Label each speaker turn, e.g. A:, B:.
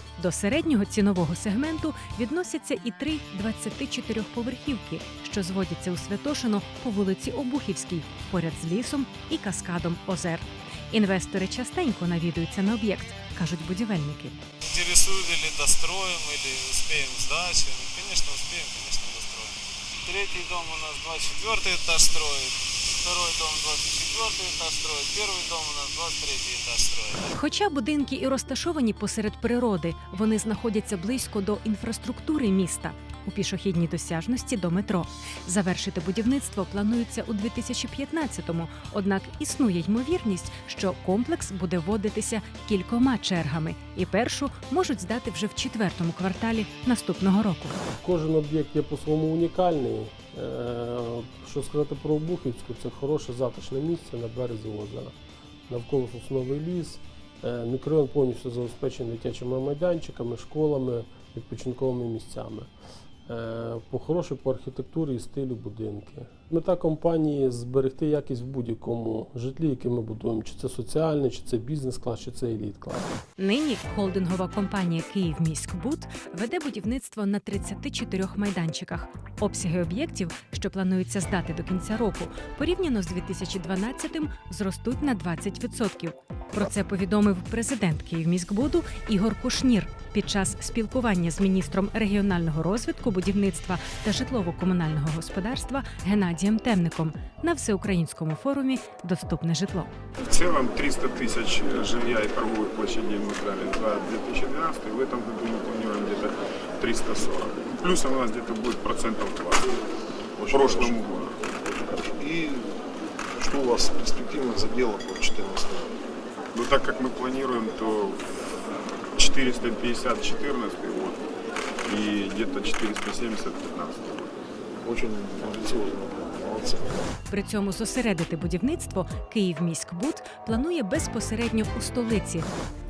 A: До середнього цінового сегменту відносяться і три 24-поверхівки, що зводяться у Святошино по вулиці Обухівській, поряд з лісом і каскадом озер. Інвестори частенько навідуються на об'єкт, кажуть будівельники.
B: Интересует или достроим, или успеем сдачу. Конечно, успеем, конечно, достроим. Третий дом у нас 24 этаж строит, второй дом 24 24 этаж строят, первый дом у нас 23 этаж.
A: Хоча будинки і розташовані посеред природи, вони знаходяться близько до інфраструктури міста у пішохідній досяжності до метро. Завершити будівництво планується у 2015-му, Однак існує ймовірність, що комплекс буде вводитися кількома чергами, і першу можуть здати вже в четвертому кварталі наступного року.
C: Кожен об'єкт є по своєму унікальний. Е, Що сказати про Обухівську, це хороше затишне місце на березі озера. Навколо сосновий ліс. Е, Мікрорайон повністю забезпечений дитячими майданчиками, школами, відпочинковими місцями. Е, По хороше по архітектурі і стилю будинки. Мета компанії зберегти якість в будь-якому житлі, яке ми будуємо, чи це соціальний, чи це бізнес-клас, чи це еліт-клас.
A: Нині холдингова компанія «Київміськбуд» веде будівництво на 34 майданчиках. Обсяги об'єктів, що планується здати до кінця року, порівняно з 2012-м зростуть на 20%. Про це повідомив президент Київміськбуду Ігор Кушнір під час спілкування з міністром регіонального розвитку, будівництва та житлово-комунального господарства Геннадієм Темником на всеукраїнському форумі Доступне житло
D: в цілому 300 тисяч жилья і торгової площадей ми брали за 2012, і в цьому году ми плануємо десь 340. Плюс у нас десь буде процентів 20 в прошлому году.
E: І що у вас перспективних заділок по 2014 років?
D: Но так как мы планируем, то 450 14 год и где-то 470 15 год.
E: Очень амбициозно, молодцы.
A: При цьому зосередити будівництво Київміськбуд планує безпосередньо у столиці.